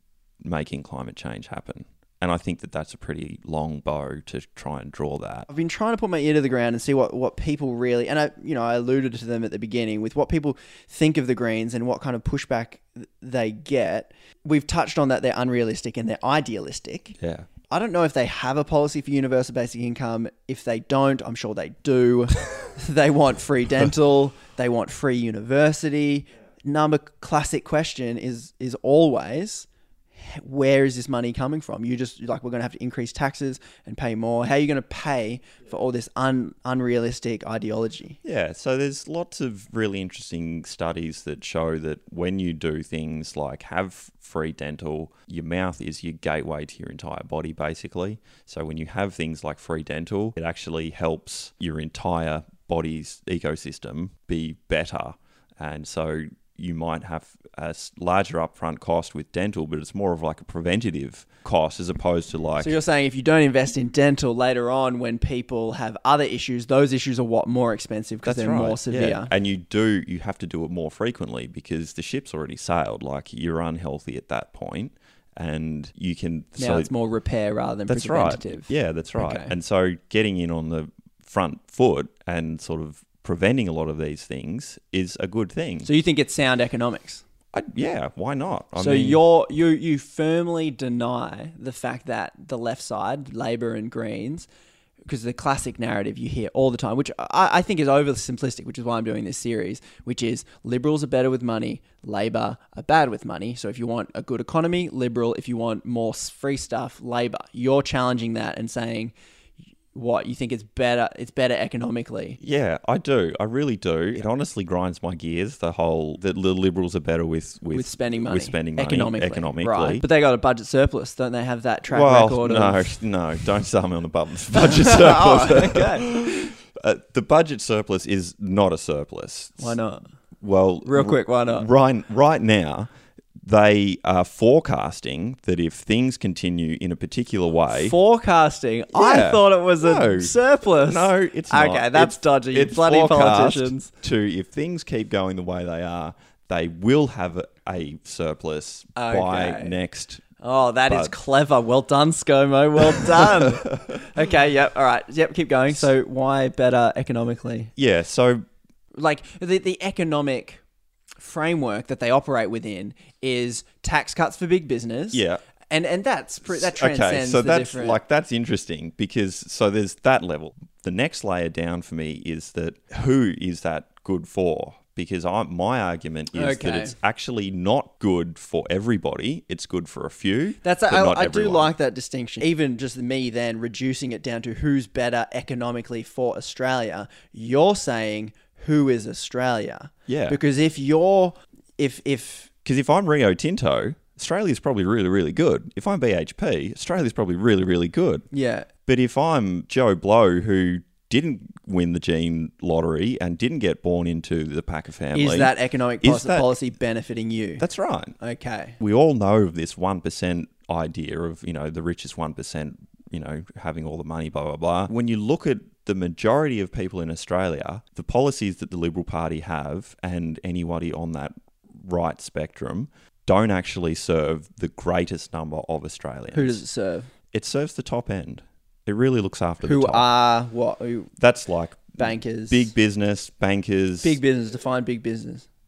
making climate change happen, and I think that that's a pretty long bow to try and draw that. I've been trying to put my ear to the ground and see what, what people really and I you know I alluded to them at the beginning with what people think of the Greens and what kind of pushback th- they get. We've touched on that they're unrealistic and they're idealistic. Yeah. I don't know if they have a policy for universal basic income. If they don't, I'm sure they do. they want free dental. They want free university. Number classic question is is always where is this money coming from? You just like we're going to have to increase taxes and pay more. How are you going to pay for all this un, unrealistic ideology? Yeah, so there's lots of really interesting studies that show that when you do things like have free dental, your mouth is your gateway to your entire body, basically. So when you have things like free dental, it actually helps your entire body's ecosystem be better. And so you might have a s- larger upfront cost with dental, but it's more of like a preventative cost as opposed to like. So you're saying if you don't invest in dental later on when people have other issues, those issues are what more expensive because they're more yeah. severe. And you do you have to do it more frequently because the ship's already sailed. Like you're unhealthy at that point, and you can Now so it's more repair rather than that's right. preventative. Yeah, that's right. Okay. And so getting in on the front foot and sort of preventing a lot of these things is a good thing. So you think it's sound economics? I, yeah, why not? I so mean, you're you you firmly deny the fact that the left side, Labor and Greens, because the classic narrative you hear all the time, which I, I think is oversimplistic, which is why I'm doing this series, which is liberals are better with money, Labor are bad with money. So if you want a good economy, liberal. If you want more s- free stuff, Labor. You're challenging that and saying what you think it's better. It's better economically. Yeah, I do. I really do. It honestly grinds my gears. The whole that the liberals are better with with, with spending money, with spending money economically, economically. right? But they got a budget surplus, don't they? Have that track well, record? no, of, no, don't sell me on the budget budget surplus. okay. Uh, the budget surplus is not a surplus. Why not? Well, Real quick, why not? Right, right now, they are forecasting that if things continue in a particular way, Forecasting. I Yeah. thought it was a No. surplus. No, it's okay. not. That's It's- dodgy. You it's bloody forecast politicians. To if things keep going the way they are, they will have a, a surplus by Okay. next. Oh, that is But- clever. Well done, ScoMo. Well done. okay. Yep. All right. Yep. Keep going. So, why better economically? Yeah, so like the, the economic framework that they operate within is tax cuts for big business. Yeah. And and that's pre- that transcends okay, so the that's different. like that's interesting because so there's that level. The next layer down for me is that who is that good for? Because I, my argument is that Okay. it's actually not good for everybody. It's good for a few. that's but I, not I do everyone. like that distinction. Even just me then reducing it down to who's better economically for Australia. You're saying who is Australia? Yeah. Because if you're if if Because if I'm Rio Tinto, Australia's probably really, really good. If I'm BHP, Australia's probably really, really good. yeah But if I'm Joe Blow, who didn't win the gene lottery and didn't get born into the Packer family, is that economic is policy, that- policy benefiting you? That's right. okay. We all know of this one percent idea of you know the richest one percent, you know, having all the money, blah blah blah. When you look at the majority of people in Australia, the policies that the Liberal Party have, and anybody on that right spectrum, don't actually serve the greatest number of Australians. Who does it serve? it serves the top end. It really looks after Who the top. are what? Who, That's like bankers. big business, bankers. big business. Define big business.